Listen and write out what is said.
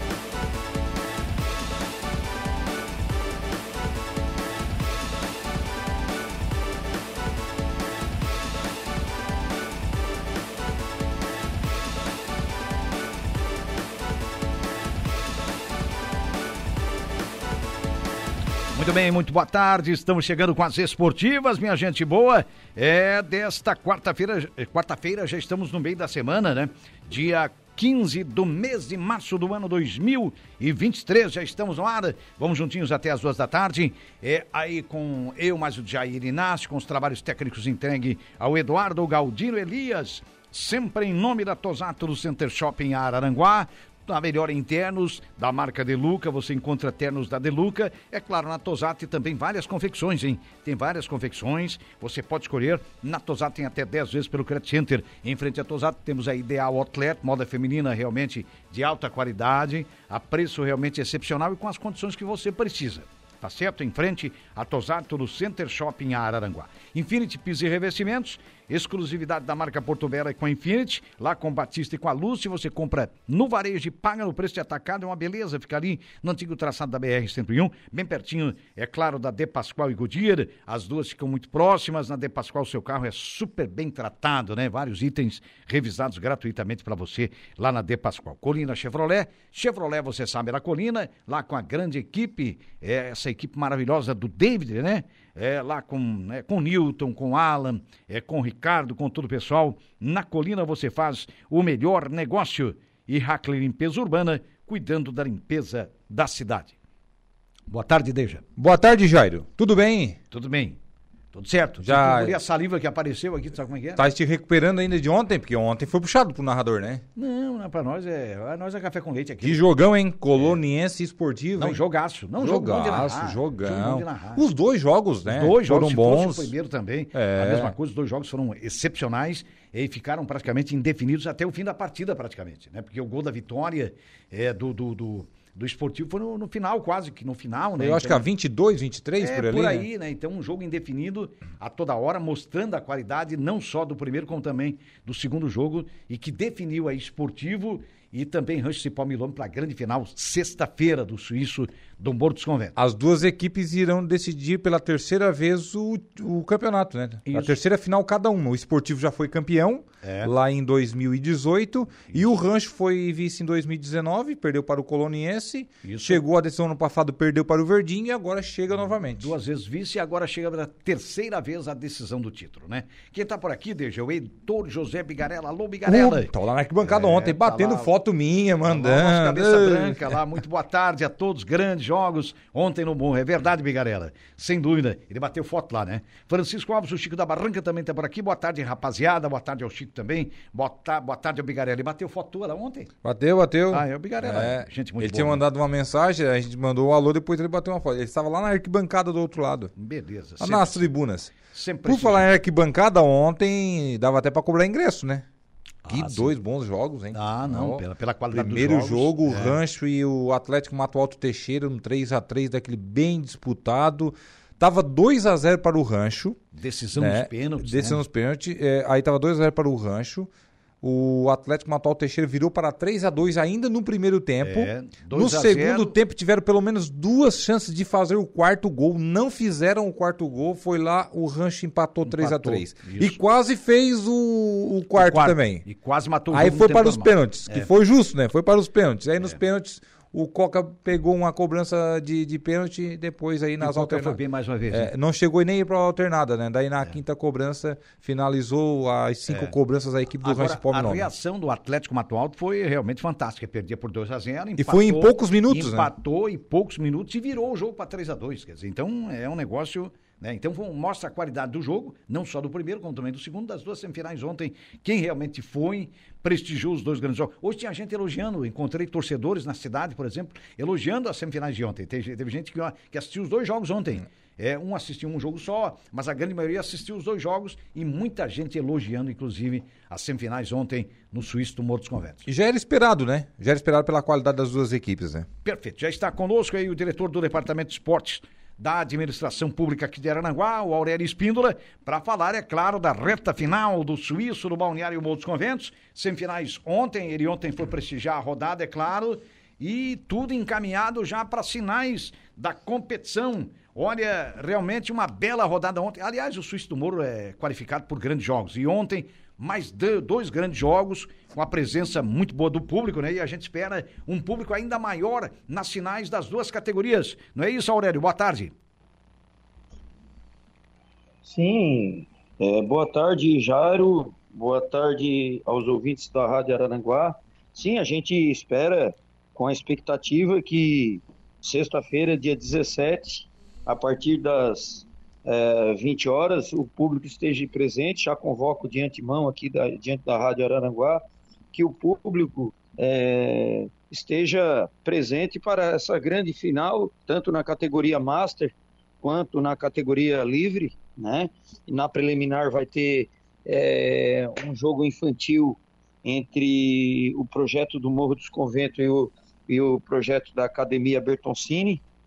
Bem, muito boa tarde. Estamos chegando com as esportivas, minha gente boa. É desta quarta-feira, quarta-feira já estamos no meio da semana, né? Dia 15 do mês de março do ano 2023. Já estamos no ar. Vamos juntinhos até as duas da tarde. É aí com eu, mais o Jair Inácio, com os trabalhos técnicos entregue ao Eduardo Galdino Elias. Sempre em nome da Tosato do Center Shopping Araranguá a melhor em ternos da marca Deluca, você encontra ternos da Deluca. É claro, na Tosat também várias confecções, hein? Tem várias confecções, você pode escolher. Na Tosat tem até 10 vezes pelo Credit Center. Em frente à Tosat temos a Ideal Outlet, moda feminina realmente de alta qualidade, a preço realmente excepcional e com as condições que você precisa tá certo? Em frente a Tosato no Center Shopping Araranguá. Infinity Pisos e Revestimentos, exclusividade da marca Porto Bela com a Infinity, lá com Batista e com a Lúcia, você compra no varejo e paga no preço de atacado, é uma beleza, fica ali no antigo traçado da BR-101, bem pertinho, é claro, da De Pascoal e Goodyear, as duas ficam muito próximas, na De Pascoal seu carro é super bem tratado, né? Vários itens revisados gratuitamente para você lá na De Pascoal. Colina Chevrolet, Chevrolet você sabe da Colina, lá com a grande equipe, é, essa equipe maravilhosa do David, né? É, lá com, né, com Newton, com Alan, é, com Ricardo, com todo o pessoal. Na Colina você faz o melhor negócio. E Hackler Limpeza Urbana, cuidando da limpeza da cidade. Boa tarde, Deja. Boa tarde, Jairo. Tudo bem? Tudo bem. Tudo certo? Já. Você a saliva que apareceu aqui, sabe como é que é? Tá te recuperando ainda de ontem, porque ontem foi puxado pro narrador, né? Não, não é pra nós, é. é nós é café com leite aqui. Que jogão, hein? Coloniense esportivo. Não, hein? jogaço. Não, jogaço, jogão. Os dois jogos, né? Os dois jogos foram fosse bons. o primeiro também. É. A mesma coisa, os dois jogos foram excepcionais e ficaram praticamente indefinidos até o fim da partida, praticamente, né? Porque o gol da vitória é, do, do, do, do esportivo foi no, no final, quase que no final, né? Eu acho que Então- a 22, 23 é, por ali. por né? aí, né? Então, um jogo indefinido a toda hora, mostrando a qualidade não só do primeiro, como também do segundo jogo, e que definiu aí esportivo e também Rancho Cipó Milome para a grande final, sexta-feira, do Suíço Dom Bordo dos Conventos. As duas equipes irão decidir pela terceira vez o, o campeonato, né? A Isso. terceira final cada uma. O esportivo já foi campeão É. lá em 2018 e o Rancho foi vice em 2019, perdeu para o Coloniense. Isso. Chegou a decisão no passado, perdeu para o Verdinho e agora chega novamente. Duas vezes vice e agora chega pela terceira vez a decisão do título, né? Quem tá por aqui, desde o Heitor José Bigarella. Alô, Bigarella. Uh, tava lá na arquibancada É, ontem, tá batendo lá. foto minha, Nossa, mandando. cabeça branca lá, muito boa tarde a todos, grandes jogos ontem no Bom, é verdade, Bigarela, sem dúvida, ele bateu foto lá, né? Francisco Alves, o Chico da Barranca também tá por aqui, boa tarde, rapaziada, boa tarde ao Chico também, boa, ta- boa tarde ao Bigarela, ele bateu foto tua lá ontem? Bateu, bateu. Ah, é o Bigarella, É, gente muito Ele boa, tinha né? mandado uma mensagem, a gente mandou um alô, depois ele bateu uma foto. Ele estava lá na arquibancada do outro lado, Beleza, lá nas tribunas. sempre Por falar em arquibancada, ontem dava até pra cobrar ingresso, né? Que Ah, sim. dois bons jogos, hein? Ah, não, Ó, pela, pela qualidade Primeiro dos jogos. jogo, o é. Rancho e o Atlético Mato Alto Teixeira, um 3 a 3 daquele bem disputado. Tava 2 a 0 para o Rancho. Decisão né? dos pênaltis, Decisão né? dos pênaltis. é, aí tava 2 a 0 para o Rancho. O Atlético Mato Alto Teixeira virou para 3 a 2 ainda no primeiro tempo. É, no 2 a segundo 0. tempo tiveram pelo menos duas chances de fazer o quarto gol. Não fizeram o quarto gol. Foi lá, o Rancho empatou 3 a 3 E isso. quase fez o, o quarto, Quarto. também. E quase matou o Aí foi para os normal. pênaltis, que É. foi justo, né? Foi para os pênaltis. Aí nos pênaltis, o Coca pegou uma cobrança de, de pênalti, depois aí nas alternadas. bem mais uma vez. né? É, não chegou nem para a alternada, né? Daí na quinta cobrança finalizou as cinco cobranças a equipe do É. Palme a reação do Atlético Mato Alto foi realmente fantástica. Perdia por 2 a 0 E foi em poucos minutos, né? Empatou em poucos minutos e virou o jogo para 3 a 2 Quer dizer, então é um negócio Né? Então mostra a qualidade do jogo, não só do primeiro, como também do segundo, das duas semifinais ontem. Quem realmente foi, prestigiou os dois grandes jogos. Hoje tinha gente elogiando, encontrei torcedores na cidade, por exemplo, elogiando as semifinais de ontem. Teve, teve gente que, que assistiu os dois jogos ontem. É, um assistiu um jogo só, mas a grande maioria assistiu os dois jogos e muita gente elogiando, inclusive, as semifinais ontem no Suíço do Morro dos Conventos. E já era esperado, né? Já era esperado pela qualidade das duas equipes, né? Perfeito. Já está conosco aí o diretor do Departamento de Esportes da Administração Pública aqui de Aranaguá, o Aurélio Espíndola, para falar, é claro, da reta final do Suíço no Balneário Morro dos Conventos. Semifinais ontem, ele ontem foi prestigiar a rodada, é claro, e tudo encaminhado já para sinais da competição. Olha, realmente uma bela rodada ontem. Aliás, o Suíço do Moro é qualificado por grandes jogos. E ontem, mais dois grandes jogos, com a presença muito boa do público, né? E a gente espera um público ainda maior nas finais das duas categorias. Não é isso, Aurélio? Boa tarde. Sim. É, boa tarde, Jairo. Boa tarde aos ouvintes da Rádio Araranguá. Sim, a gente espera com a expectativa que sexta-feira, dia 17, a partir das é, 20 horas, o público esteja presente. Já convoco de antemão aqui da, diante da Rádio Araranguá que o público é, esteja presente para essa grande final, tanto na categoria Master quanto na categoria Livre, né? E na preliminar vai ter é, um jogo infantil entre o projeto do Morro dos Conventos e o e o projeto da Academia Bertoncini,